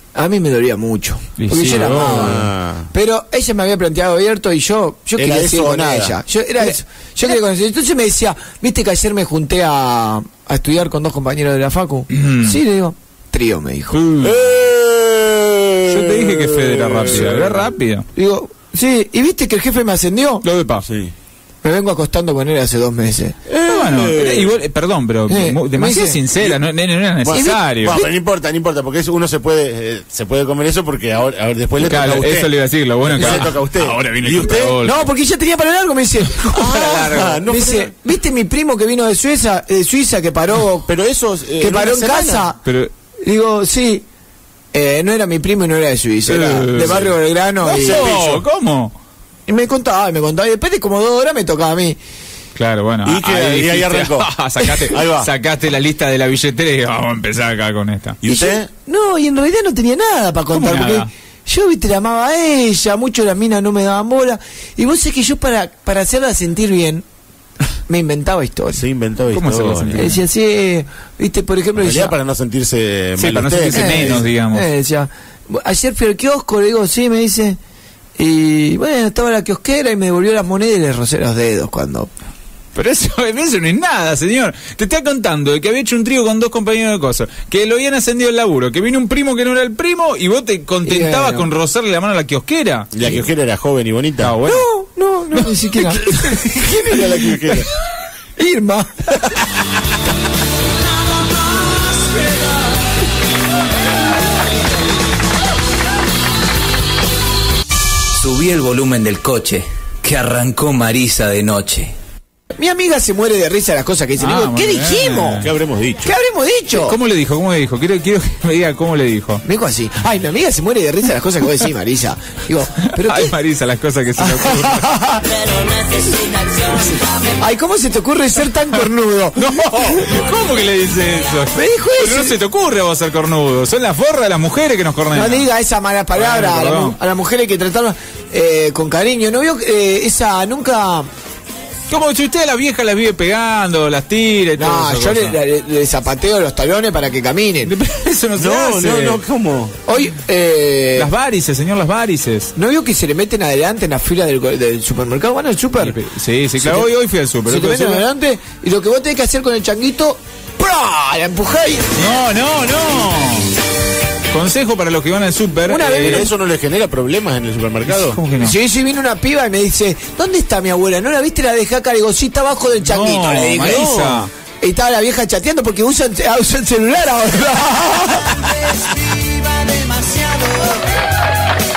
a mí me dolía mucho. Y Porque sí, yo era no. amaba. Ah. Pero ella me había planteado abierto y yo, yo Era quería eso seguir o con nada. ella. Yo era eso. Yo quería con ella. Entonces me decía, viste que ayer me junté a, a estudiar con dos compañeros de la Facu. Sí, le digo, trío, me dijo. Uh, Eh. Yo te dije que Fede era rápido, ¿eh? era rápido. Digo, sí, y viste que el jefe me ascendió. Lo de pa. Sí. Me vengo acostando con él hace dos meses. Ah, bueno, era igual, eh, perdón, pero Eh, mu- demasiado dice- sincera, no, no- no era necesario. Bueno, pero no importa, no importa, porque eso uno se puede eh, se puede comer eso porque ahora, ahora después le Claro, toca a usted. eso le iba a decir, lo bueno que Le toca a usted. Ahora viene ¿Y el usted? control. No, porque ya tenía para largo, me dice. para largo? Ah, No, me dice, pero- ¿viste mi primo que vino de Suiza, de Suiza que paró, Pero eso eh, que en paró en una semana. casa? Pero Digo, sí. Eh, no era mi primo y no era de Suiza, era Eh, de sí. Barrio Belgrano. No, y, ¿Cómo? y me contaba, y me contaba. Y después de como dos horas me tocaba a mí. Claro, bueno. Y que- y ahí arrancó. "Ah, sacaste, Ahí va. sacaste la lista de la billetera y dije, vamos a empezar acá con esta. ¿Y usted? yo- no, y en realidad no tenía nada para contar. ¿Cómo Porque nada? yo, viste, la amaba a ella, mucho las minas no me daban bola. Y vos sé que yo para, para hacerla sentir bien, me inventaba historias. Se inventó ¿Cómo se lo historia. Le decía, sí, viste, por ejemplo, En realidad decía, para no sentirse Sí, mal para no usted. sentirse Eh, menos, digamos. Eh, decía, "Bu- ayer fui al kiosco, le digo, sí, me dice. Y bueno, estaba la kiosquera y me devolvió las monedas y le rocé los dedos cuando. Pero eso, eso no es nada, señor. Te está contando de que había hecho un trío con dos compañeros de cosas, que lo habían ascendido al laburo, que vino un primo que no era el primo y vos te contentabas Y bueno. con rozarle la mano a la kiosquera. La quiojera era joven y bonita. Ah, bueno. No, no, no, ni siquiera. ¿Quién era la quiojera? Irma. Subí el volumen del coche, que arrancó Marisa de noche. Mi amiga se muere de risa de las cosas que dice. Le Ah, digo, muy ¿qué bien. dijimos? ¿Qué habremos dicho? ¿Qué habremos dicho? ¿Cómo le dijo? ¿Cómo le dijo? Quiero, quiero que me diga cómo le dijo. Me dijo así. Ay, mi amiga se muere de risa de las cosas que vos decís, Marisa. Digo, ¿pero Ay, qué? Marisa, las cosas que se le ocurren. Ay, ¿cómo se te ocurre ser tan cornudo? No, ¿cómo que le dice eso? Me dijo Pero eso. no se te ocurre a vos ser cornudo. Son las forras de las mujeres que nos No cornean. diga esa mala palabra Bueno, a, la perdón. mu- a las mujeres que trataron eh, con cariño. ¿No vio eh, esa nunca? Como si usted a la vieja las vive pegando, las tira y todo No, eso, yo le, cosa. le- le zapateo los talones para que caminen. Eso no se No, hace. no, no, ¿cómo? Hoy, eh, Las varices, señor, las varices. ¿no vio que se le meten adelante en la fila del, go- del supermercado? Bueno, el super. Sí, Se sí, claro. te- Hoy, hoy fui al súper. se hoy te fui al meten súper. adelante y lo que vos tenés que hacer con el changuito, ¡pra! La empujáis. No, no, no. Consejo para los que van al súper. Una vez eh, ¿Pero ¿Eso no le genera problemas en el supermercado? ¿Cómo que no? Sí, sí, viene una piba y me dice, ¿dónde está mi abuela? ¿No la viste la dejá acá? Le digo, sí, está abajo del changuito. No, le dije. Marisa. Y estaba la vieja chateando porque usa el, ah, usa el celular ahora.